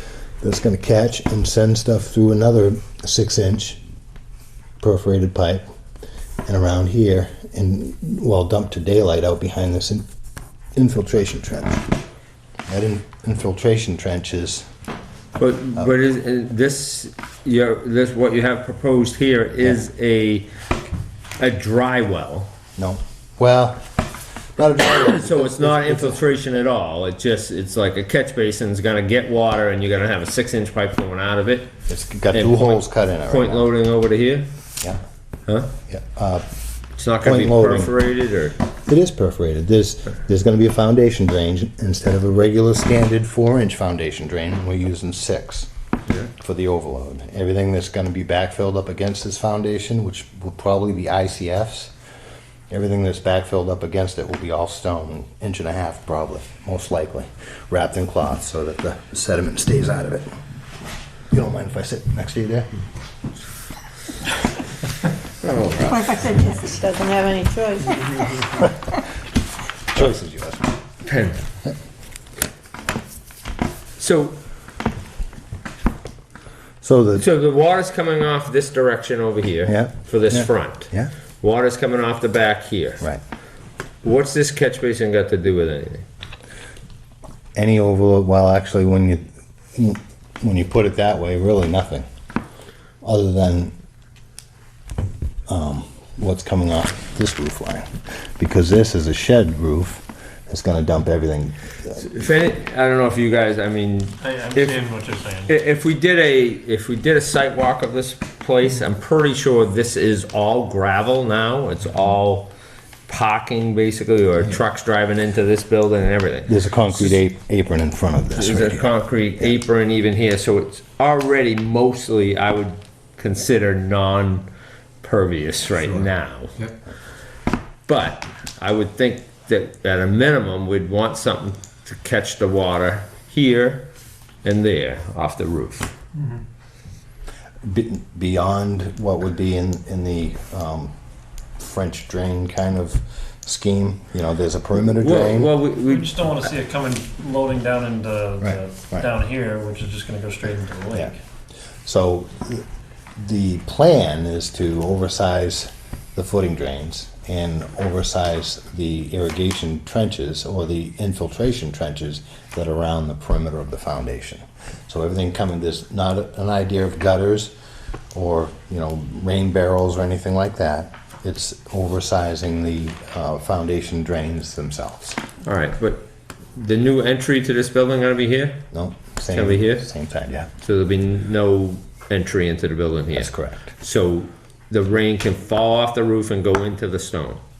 That's going to catch and send stuff through another six inch perforated pipe and around here and well dump to daylight out behind this in- infiltration trench. That in- infiltration trench is But, Oh. but is, is this, your, this, what you have proposed here is a, a dry well. no, well, not a dry So it's not infiltration at all, it just, it's like a catch basin's gonna get water and you're gonna have a six inch pipe going out of it. It's got And two point- holes cut in it. Point right loading over to here, now. huh? Yeah, yeah. Uh, It's not gonna be Point loading. perforated or, It is perforated. There's, there's gonna be a foundation drain instead of a regular standard four-inch foundation drain, we're using six for the overload. Everything that's gonna be backfilled up against this foundation, which will probably be ICFs, everything that's backfilled up against it will be all stone, inch and a half probably, most likely, wrapped in cloth so that the sediment stays out of it. You don't mind if I sit next to you there? What if I said yes, it doesn't have any choice? Choice is yours. pen. So, So the, so the water's coming off this direction over here. Yeah. For this Yeah. front. yeah, Water's coming off the back here. right. What's this catch basin got to do with anything? any overload, well, actually, when you, when you put it that way, really nothing, other than um, what's coming off this roof line, because this is a shed roof, it's gonna dump everything. If any, I don't know if you guys, I mean, I If- understand what you're saying. i- if we did a, if we did a site walk of this place, I'm pretty sure this is all gravel now. It's all parking basically, or trucks driving into this building and everything. There's a concrete ap- apron in front of this right There's a here. concrete apron even here, so it's already mostly, I would consider non-pervious right now. Yep. But I would think that at a minimum, we'd want something to catch the water here and there off the roof. Be- Beyond what would be in, in the um, French drain kind of scheme, you know, there's a perimeter Well, drain. well, we, We we, just don't want to see it coming loading down into the, Right, right. down here, which is just going to go straight into the lake. Yeah. So th- the plan is to oversize the footing drains and oversize the irrigation trenches or the infiltration trenches that are around the perimeter of the foundation. So everything coming, there's not a- an idea of gutters or, you know, rain barrels or anything like that. It's oversizing the uh, foundation drains themselves. all right, but the new entry to this building gonna be here? No, same. Can we hear? Same time, yeah. So there'll be no entry into the building here? That's correct. So the rain can fall off the roof and go into the stone?